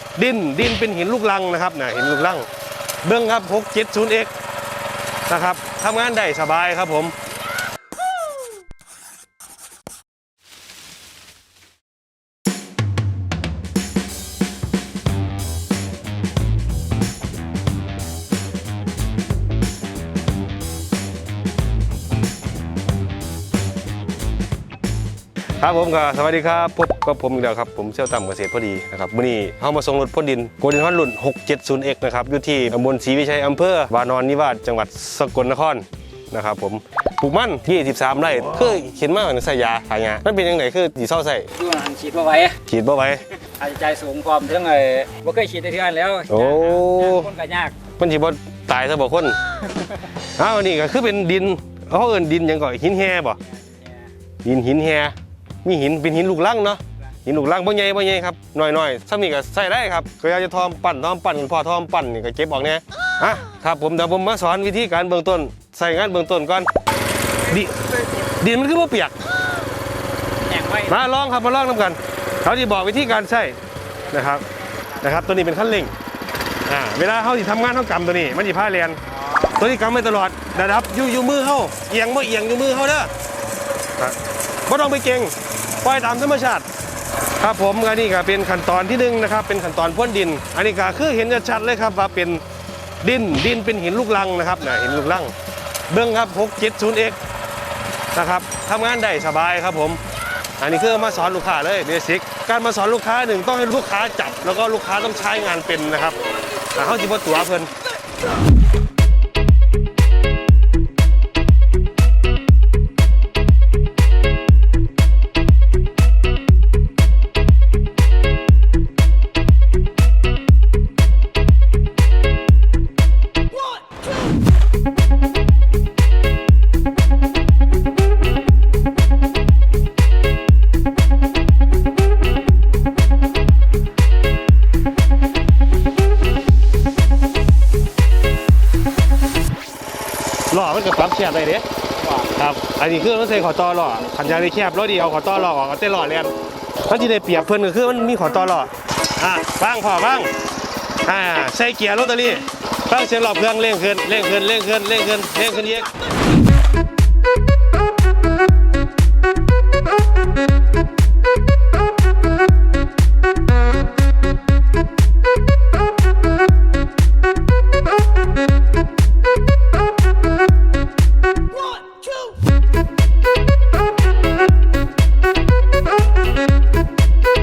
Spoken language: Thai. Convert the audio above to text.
ดินดินเป็นหินลูกลังนะครับนะหินลูกลังเบื้องครับ 670x นะครับทำงานได้สบายครับผม ครับผมก็สวัสดีครับพบกับผมอีกแล้วครับผมเชี่ยวต่ำเกษตรพอดีนะครับวันนี้เข้ามาส่งรถพ่นดินโกลเด้นฮอนรุ่น 670X นะครับอยู่ที่ตำบลศรีวิชัยอำเภอวานอนนิวาสจังหวัดสกลนครนะครับผมปลูกมัน23ไร่คือเขียนมากในใส่ยาขายยามันเป็นยังไงคือสีเศร้าใส่ดูหันฉีดมาไว้ฉีดบ่ไหว้อาจจะใจสูงความถึงไอ้บ่เคยฉีดได้เทื่อนแล้วโอ้คนก็ยากมันสิบ่ตายซะบ่คนอ้าวนี่ก็คือเป็นดินเขาเอิ้นดินหยังก่อนหินแฮบ่ดินหินแฮ มีหินเป็นหินลูกลังเนาะหินลูกลังบ่ใหญ่บ่ใหญ่ครับน้อยๆซ้ำนี่ก็ใส่ได้ครับก็อยากจะทอมปั่นทอมปั่นพอทอมปั่นนี่ก็เก็บออกแน่อะครับผมเดี๋ยวผมมาสอนวิธีการเบื้องต้น ใส่งานเบื้องต้นก่อนดิดินมันคือบ่เปียกแย่งไว้มาลองครับมาลองนํกัน เขาที่บอกวิธีการใช้นะครับนะครับ ตัวนี้เป็นขั้นเร่งอ่าเวลาเขาที่ทำงานเขากำตัวนี้มันสิพาเรียนตัวนี้กำไปตลอดระดับอยู่อยู่มือเขาเอียงบ่เอียงอยู่มือเขาเด้อครับบ่ต้องไปเก่ง ปล่อยตามธรรมชาติ ครับผมอันนี้ก็เป็นขั้นตอนที่หนึ่งนะครับ เป็นขั้นตอนพ่นดิน อันนี้ก็คือเห็นชัดเลยครับว่าเป็นดินดินเป็นหินลูกลังนะครับนะหินลูกลัง เบื้องครับ 670x นะครับทำงานได้สบายครับผม อันนี้คือมาสอนลูกค้าเลยเบสิกการมาสอนลูกค้าหนึ่งต้องให้ลูกค้าจับ แล้วก็ลูกค้าต้องใช้งานเป็นนะครับอาเขาจิบตัวเพิ่น หล่อมันกับปรับแคบได้เด้ครับ อันนี้คือมันใส่ขอต่อหล่อขันยางได้แคบแล้วดีเอาขอต่อหล่อออกเอาเต้หล่อเรียนมันจะได้เปรียบเพิ่นก็คือมันมีขอต่อหล่ออะบ้างพอบ้างอ่าใส่เกียร์รถตอรี่ ฟังเสียงรอบเครื่องเร่งขึ้นเร่งขึ้นเร่งขึ้นเร่งขึ้นเร่งขึ้นเยอะ